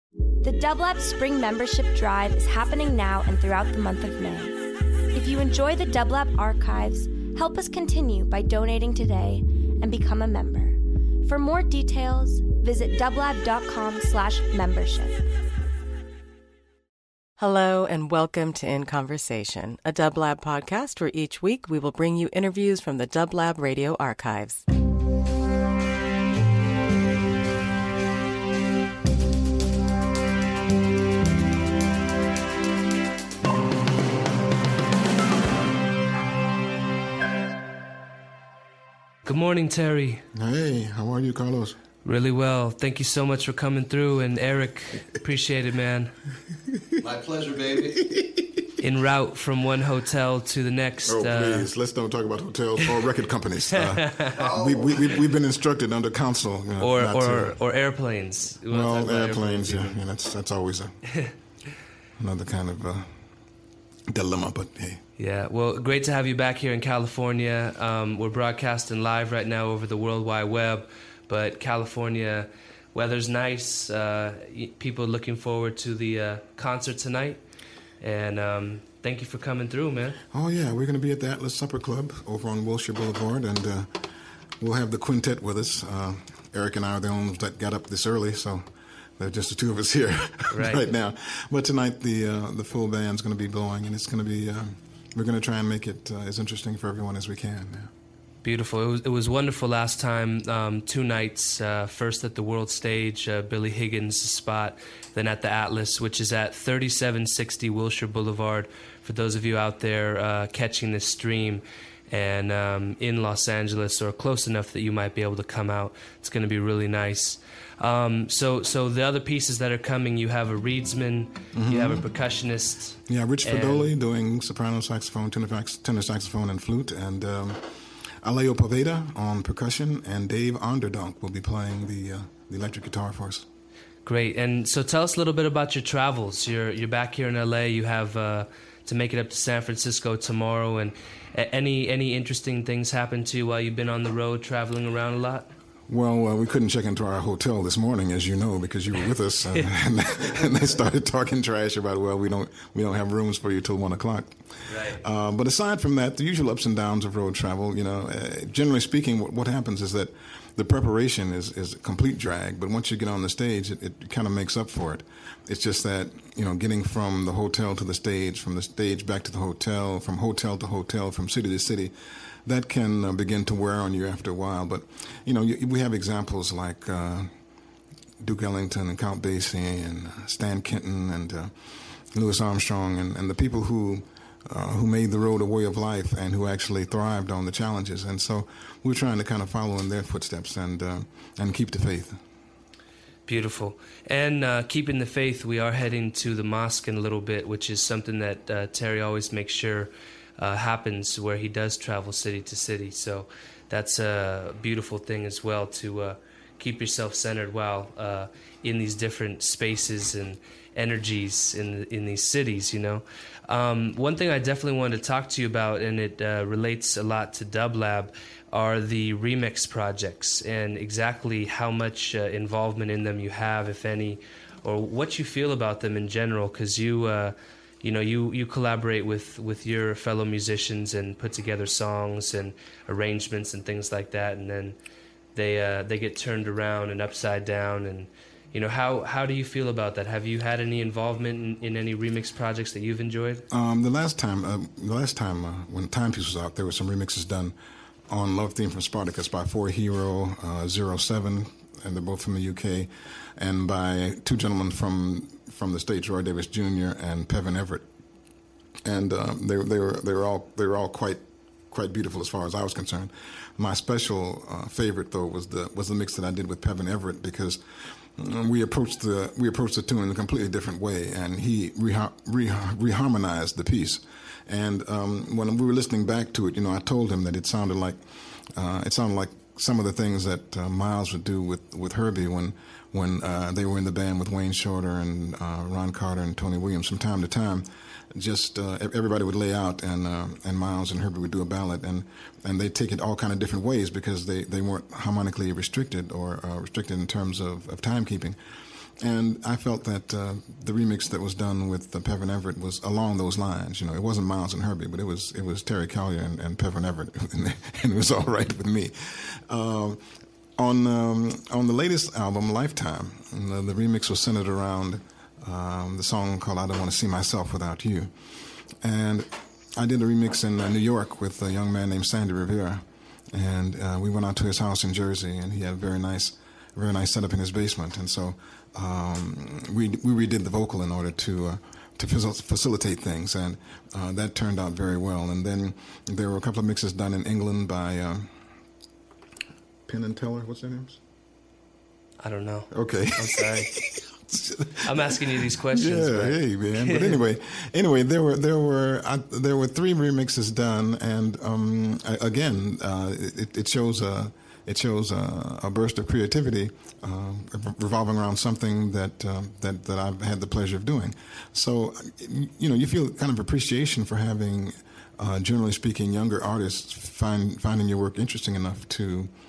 The Dublab Spring Membership Drive is happening now and throughout the month of May. If you enjoy the Dublab archives, help us continue by donating today and become a member. For more details, visit dublab.com slash membership. Hello and welcome to In Conversation, a Dublab podcast where each week we will bring you interviews from the Dublab radio archives. Good morning, Terry. Hey, how are you, Carlos? Really well. Thank you so much for coming through. And Eric, appreciate it, man. My pleasure, baby. En route from one hotel to the next. Oh, uh, please, let's don't talk about hotels or record companies. Uh, we, we, we, we've been instructed under counsel. You know, or or, to- or airplanes. We well, about airplanes, yeah, yeah, that's, that's always a, another kind of uh, dilemma, but hey. Yeah, well, great to have you back here in California. Um, we're broadcasting live right now over the World Wide Web, but California weather's nice. Uh, people looking forward to the uh, concert tonight, and um, thank you for coming through, man. Oh, yeah, we're going to be at the Atlas Supper Club over on Wilshire Boulevard, and uh, we'll have the quintet with us. Uh, Eric and I are the only ones that got up this early, so they're just the two of us here Right. right, now. But tonight, the uh, the full band's going to be blowing, and it's going to be. Uh, we're going to try and make it uh, as interesting for everyone as we can. Yeah. Beautiful. It was, it was wonderful last time. Um, two nights. Uh, first at the World Stage, uh, Billy Higgins' spot. Then at the Atlas, which is at 3760 Wilshire Boulevard. For those of you out there uh, catching this stream and um, in Los Angeles or close enough that you might be able to come out, it's going to be really nice. Um, so, so the other pieces that are coming, you have a reedsman, you have a percussionist. Yeah, Rich Fudoli doing soprano saxophone, tenor, sax- tenor saxophone, and flute, and um, Alejo Poveda on percussion, and Dave Onderdonk will be playing the uh, the electric guitar for us. Great. And so tell us a little bit about your travels. You're you're back here in LA. You have uh, to make it up to San Francisco tomorrow. And any any interesting things happen to you while you've been on the road traveling around a lot? Well, uh, we couldn't check into our hotel this morning, as you know, because you were with us, uh, and, and they started talking trash about, well, we don't we don't have rooms for you till one o'clock. Right. Uh, but aside from that, the usual ups and downs of road travel, you know, uh, generally speaking, what, what happens is that the preparation is, is a complete drag, but once you get on the stage, it, it kind of makes up for it. It's just that, you know, getting from the hotel to the stage, from the stage back to the hotel, from hotel to hotel, from city to city, that can uh, begin to wear on you after a while. But, you know, you, we have examples like uh, Duke Ellington and Count Basie and uh, Stan Kenton and uh, Louis Armstrong and, and the people who uh, who made the road a way of life and who actually thrived on the challenges. And so we're trying to kind of follow in their footsteps and uh, and keep the faith. Beautiful. And uh, keeping the faith, we are heading to the mosque in a little bit, which is something that uh, Terry always makes sure uh, happens where he does travel city to city. So that's a beautiful thing as well to keep yourself centered while uh, in these different spaces and energies in in these cities. You know, um, one thing I definitely wanted to talk to you about, and it uh, relates a lot to Dublab, are the remix projects and exactly how much uh, involvement in them you have, if any, or what you feel about them in general. Because you, uh, you know, you you collaborate with with your fellow musicians and put together songs and arrangements and things like that, and then they uh, they get turned around and upside down and. You know how how do you feel about that? Have you had any involvement in, in any remix projects that you've enjoyed? Um, the last time, uh, the last time uh, when Timepiece was out, there were some remixes done on "Love Theme" from Spartacus by Four Hero, uh, Zero Seven, and they're both from the UK, and by two gentlemen from from the States, Roy Davis Jr. and Peven Everett, and um, they they were they were all they were all quite quite beautiful as far as I was concerned. My special uh, favorite though was the was the mix that I did with Peven Everett because we approached the we approached the tune in a completely different way, and he reha- reha- reharmonized the piece. And um, when we were listening back to it, you know, I told him that it sounded like uh, it sounded like some of the things that uh, Miles would do with, with Herbie when when uh, they were in the band with Wayne Shorter and uh, Ron Carter and Tony Williams. From time to time, just uh, everybody would lay out, and uh, and Miles and Herbie would do a ballad, and and they take it all kind of different ways because they, they weren't harmonically restricted or uh, restricted in terms of, of timekeeping. And I felt that uh, the remix that was done with uh, Peven Everett was along those lines. You know, it wasn't Miles and Herbie, but it was it was Terry Callier and, and Peven Everett, and, it was all right with me. Uh, on um, on the latest album, Lifetime, the, the remix was centered around um, the song called "I Don't Want to See Myself Without You," and I did a remix in uh, New York with a young man named Sandy Rivera, and uh, we went out to his house in Jersey, and he had a very nice, very nice setup in his basement, and so um, we we redid the vocal in order to. Uh, to facilitate things, and uh, that turned out very well. And then there were a couple of mixes done in England by uh, Penn and Teller. What's their names? I don't know. Okay. I'm sorry. I'm asking you these questions. Yeah, hey man. But anyway, anyway, there were there were uh, there were three remixes done, and um, again, uh, it, it, shows a it shows a, a burst of creativity uh, revolving around something that uh, that that I've had the pleasure of doing. So, you know, you feel kind of appreciation for having, uh, generally speaking, younger artists find finding your work interesting enough to.